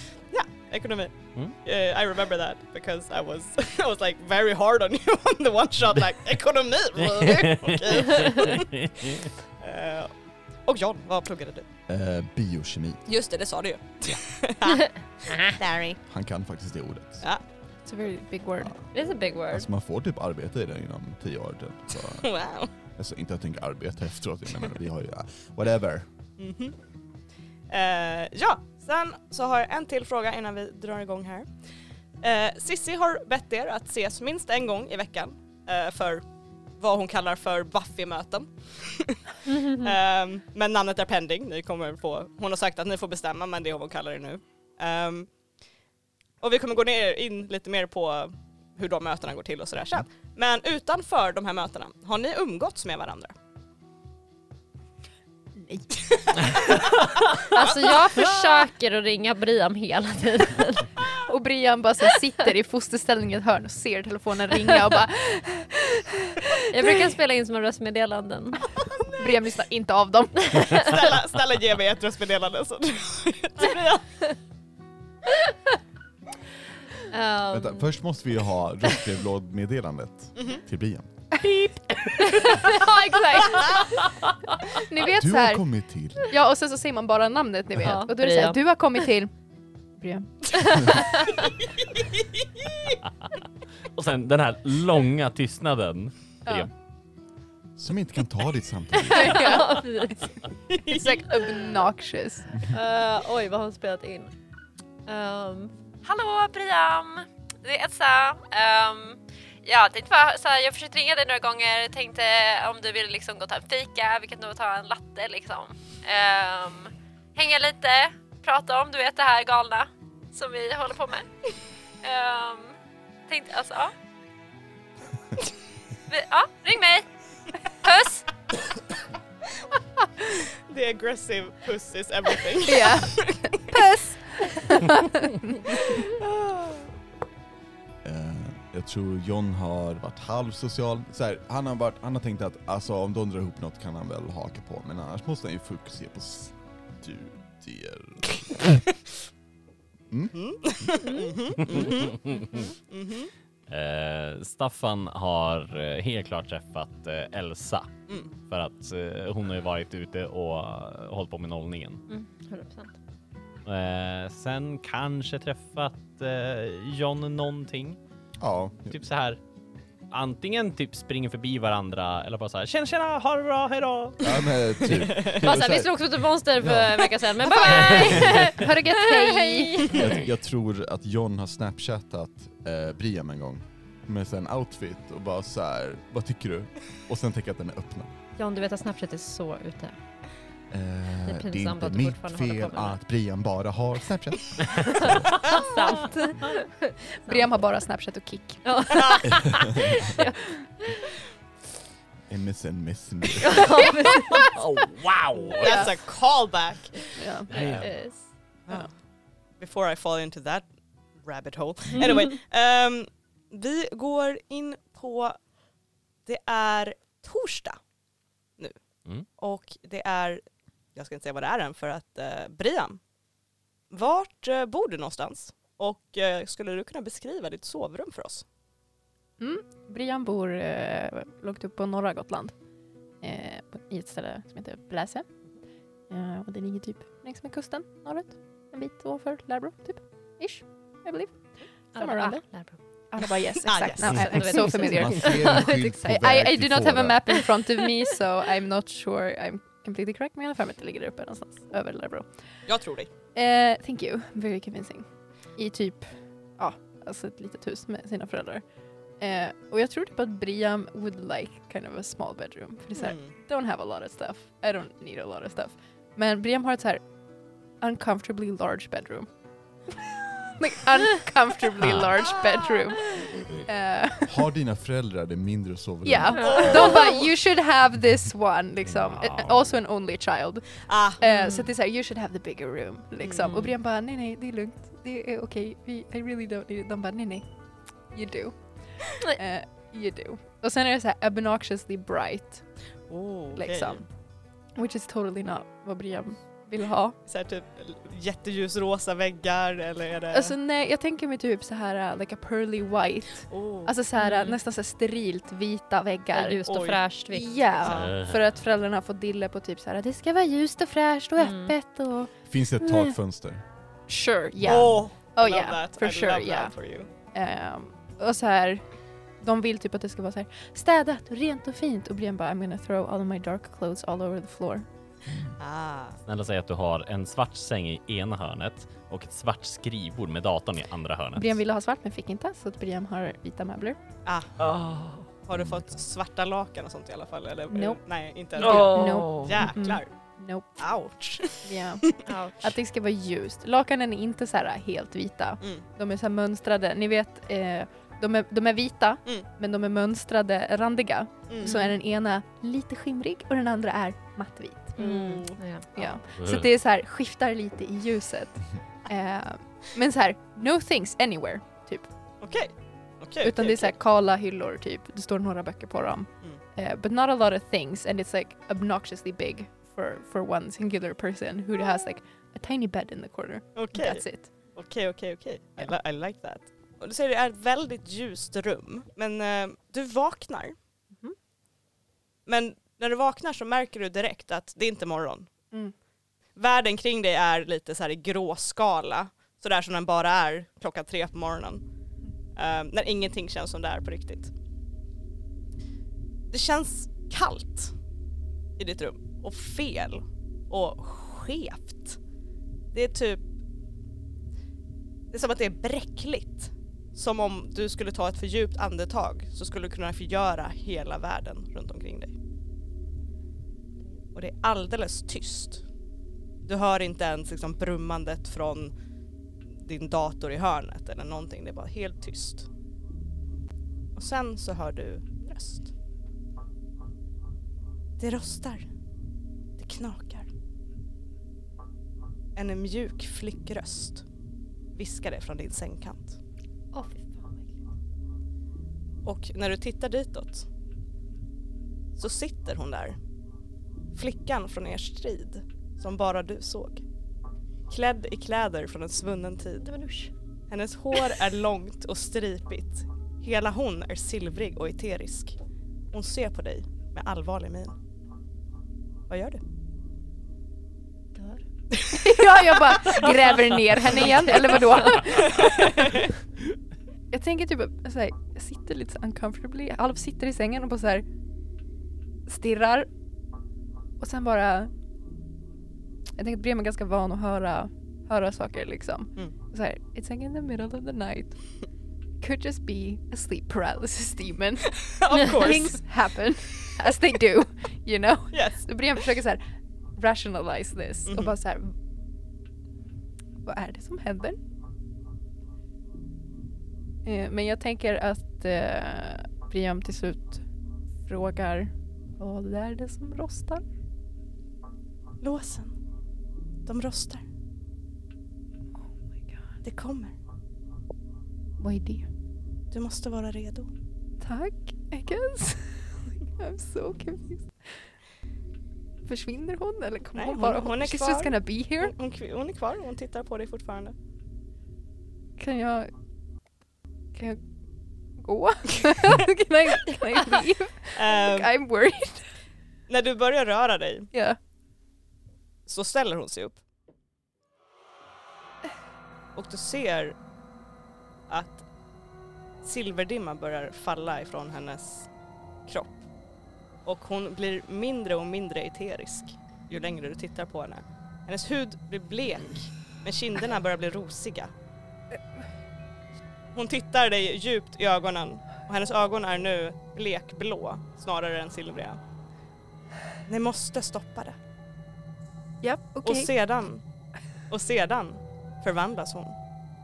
Ekonomi. Mm. Eh, I remember that because I was I was like very hard on you on the one shot like ekonomi. Okej. Eh, och John, vad pluggade du? Eh, biokemi. Just det, det sa du ju. Ah. Sorry. Han kan faktiskt det ordet. Ja. It's a very big word. It's a big word. Alltså man får typ arbeta i det inom tio år typ. Så. Wow. Alltså inte att jag tänker arbeta efteråt, jag menar vi har ju, ja, whatever. Mhm. Eh, ja, sen så har jag en till fråga innan vi drar igång här. Eh, Sissi har bett er att ses minst en gång i veckan eh, för vad hon kallar för Buffy-möten. Ehm, men namnet är pending, ni kommer få, hon har sagt att ni får bestämma men det är vad hon kallar det nu. Ehm, och vi kommer gå ner, in lite mer på hur de mötena går till och sådär sen. Men utanför de här mötena, har ni umgåtts med varandra? Nej. Alltså jag försöker att ringa Brian hela tiden. Och Brian bara så här sitter i fosterställning i ett hörn och ser telefonen ringa och bara Jag brukar spela in små röstmeddelanden. Brian lyssnar inte av dem. Snälla, snälla ge mig ett röstmeddelande så Ehm, Vänta, först måste vi ju ha röstbrevlådmeddelandet Mhm. till Brian. ja exakt. Ni vet Du så har här. kommit till, Ja och sen så säger man bara namnet ni vet. Ja, och då är det så här, Brian. du har kommit till Brian. Och sen den här långa tystnaden. Ja. som inte kan ta ditt samtal. ja, precis. It's like obnoxious. Eh, oj, vad har hon spelat in? Ehm, Hallå Brian! Det är Elsa. Um, ja, tänkte bara, så här, jag försökte ringa dig några gånger, tänkte om du ville liksom gå och ta en fika, vi kan nog ta en latte liksom. Ehm, hänga lite, prata om du vet det här galna som vi håller på med. Ehm, tänkte, alltså ja. Vi, ja, ring mig! Puss! Det the aggressive puss is everything. Yeah. Puss! Eh, jag tror John har varit halvsocial. Så här, han, har varit, han har tänkt att alltså, om de drar ihop något kan han väl haka på, men annars måste han ju fokusera på studier. Mm. Mhm. Eh, Staffan har eh, helt klart träffat eh, Elsa Mm. för att eh, hon har ju varit ute och eh, hållit på med nollningen. Mm, 100%. Eh, sen kanske träffat eh, John någonting. Ja, Typ så här. Antingen typ springer förbi varandra eller bara så här tjena tjena ha det bra hejdå. ja men typ. Bara såhär, vi slogs mot ett monster för en vecka sedan men bye bye! Har det gött, hej! Jag, jag tror att John har snapchattat eh, Briam en gång med en outfit och bara så här, vad tycker du? Och sen tänker jag att den är öppna. John du vet att Snapchat är så ute. Eh, är det är pinsamt inte att du mitt fortfarande håller fel på med det. att Brian bara har snapchat. Sant. Briam har bara Snapchat och Kick. MSN Messenger. Oh, wow! That's a callback! Ja. Eh, Before I fall into that rabbit hole. Anyway, ehm, vi går in på, det är torsdag nu. Mm. Och det är, jag ska inte säga vad det är än för att eh, Brian, vart eh, bor du någonstans? Och eh, skulle du kunna beskriva ditt sovrum för oss? Mm. Brian bor eh, långt upp på norra Gotland. Eh, på- I ett ställe som heter Bläse. Eh, och det ligger typ längs med kusten norrut. En bit ovanför Lärbro, typ. Ish, I believe. Somewhere around there. Alla bara yes, Mm. Ah, exakt. yes. No, I- I'm so familiar. Man ser en skylt på I, väg I, I till do not have a Fårö. map in front of me so I'm not sure I'm completely correct. Men jag har för mig att det ligger där uppe någonstans. Över Lärbro. Jag tror dig. Eh, thank you, very convincing. I typ, ja, alltså ett litet hus med sina föräldrar. Eh, och jag tror typ att Briam would like kind of a small bedroom. För det är såhär, Mm. don't have a lot of stuff, I don't need a lot of stuff. Men Briam har ett såhär uncomfortably large bedroom. like uncomfortably large bedroom. Eh, Har dina föräldrar det mindre sovrummet? yeah, de bara you should have this one liksom. Wow. Also an only child. Ah, Eh, Så att det är såhär, you should have the bigger room. Liksom. Mm. Och Brian bara, nej nej, det är lugnt. Det är okej. Vi I really don't need it. De bara, nej nej. You do. Eh, you do. Och sen är det såhär obnoxiously bright. oh, okej. Liksom. Which is totally not vad Brian vill ha. Så här, typ jätteljusrosa väggar eller är det... Alltså nej, jag tänker mig typ så här eh, like a pearly white. oh. Alltså så här, eh, Mm. nästan så här sterilt vita väggar. Ljust och Oj. fräscht. Ja, vitt. liksom. för att föräldrarna har fått dille på typ så här, det ska vara ljust och fräscht och Mm. öppet och... Finns det ett takfönster? Sure, yeah. Oh, oh, love yeah, that. for I sure, love yeah. that for you. Ehm, och så här, de vill typ att det ska vara så här städat och rent och fint och Brian bara I'm gonna throw all of my dark clothes all over the floor. Ah. Snälla säg att du har en svart säng i ena hörnet och ett svart skrivbord med datorn i andra hörnet. Brian ville ha svart men fick inte så att Brian har vita möbler. Ah. Har du fått svarta lakan och sånt i alla fall? Eller? Nope. Nej, inte än. No. Jäklar. Nope. Ouch. Yeah. Ouch. Att det ska vara ljust. Lakanen är inte så här helt vita. Mm. De är så här mönstrade. Ni vet, eh, de, är, de är vita Mm. men de är mönstrade, randiga. Mm. Så är den ena lite skimrig och den andra är mattvit. Mm. Ja. Så det är så här, skiftar lite i ljuset. Eh, men så här, no things anywhere. Okej. Okej, Utan okej, det är så här okej. kala hyllor typ, det står några böcker på dem. Mm. Eh, but not a lot of things and it's like obnoxiously big for, for one singular person who has like a tiny bed in the corner. Okej, That's it. okej, okej. okej. I, li- I like that. Och du säger det är ett väldigt ljust rum, men eh, du vaknar. Mhm. Men när du vaknar så märker du direkt att det är inte morgon. Mm. Världen kring dig är lite så här i gråskala, sådär som den bara är klockan tre på morgonen. Eh, när ingenting känns som det är på riktigt. Det känns kallt i ditt rum och fel och skevt. Det är typ... Det är som att det är bräckligt. Som om du skulle ta ett för djupt andetag så skulle du kunna förgöra hela världen runt omkring dig. Och det är alldeles tyst. Du hör inte ens liksom brummandet från din dator i hörnet eller någonting. Det är bara helt tyst. Och sen så hör du en röst. Det röstar. Det knakar. En mjuk flickröst viskade från din sängkant. Åh fy fan vad äckligt. Och när du tittar ditåt så sitter hon där. Flickan från er strid som bara du såg. Klädd i kläder från en svunnen tid. Nej men usch. Hennes hår är långt och stripigt. Hela hon är silvrig och eterisk. Hon ser på dig med allvarlig min. Vad gör du? Dör. ja, jag bara gräver ner henne igen, eller vadå? jag tänker typ så här, jag sitter lite så uncomfortably, halv sitter i sängen och bara så här stirrar. Och sen bara, jag tänker att Bremen är ganska van att höra, höra saker liksom. Mm. Och Så här, it's like in the middle of the night. Could just be a sleep paralysis demon. of Things happen as they do, you know. Yes. Så Brian försöker så här rationalize this Mhm. och bara så här. Vad är det som händer? Eh, men jag tänker att eh, Brian till slut frågar vad är det som rostar? Låsen. De rostar. Oh my god. Det kommer. Vad är det? Du måste vara redo. Tack, I guess. I'm so confused. Försvinner hon eller kommer Nej, hon hon- bara? hon är She's kvar. Mm. just gonna be here. Hon, hon, hon är kvar, hon tittar på dig fortfarande. Kan jag... Kan jag gå? can, I, can I leave? Ehm, I'm worried. när du börjar röra dig Yeah. så ställer hon sig upp. Och du ser att silverdimma börjar falla ifrån hennes kropp. Och hon blir mindre och mindre eterisk ju längre du tittar på henne. Hennes hud blir blek men kinderna börjar bli rosiga. Hon tittar dig djupt i ögonen och hennes ögon är nu blekblå snarare än silvriga. Ni måste stoppa det. Japp, Och sedan, och sedan förvandlas hon.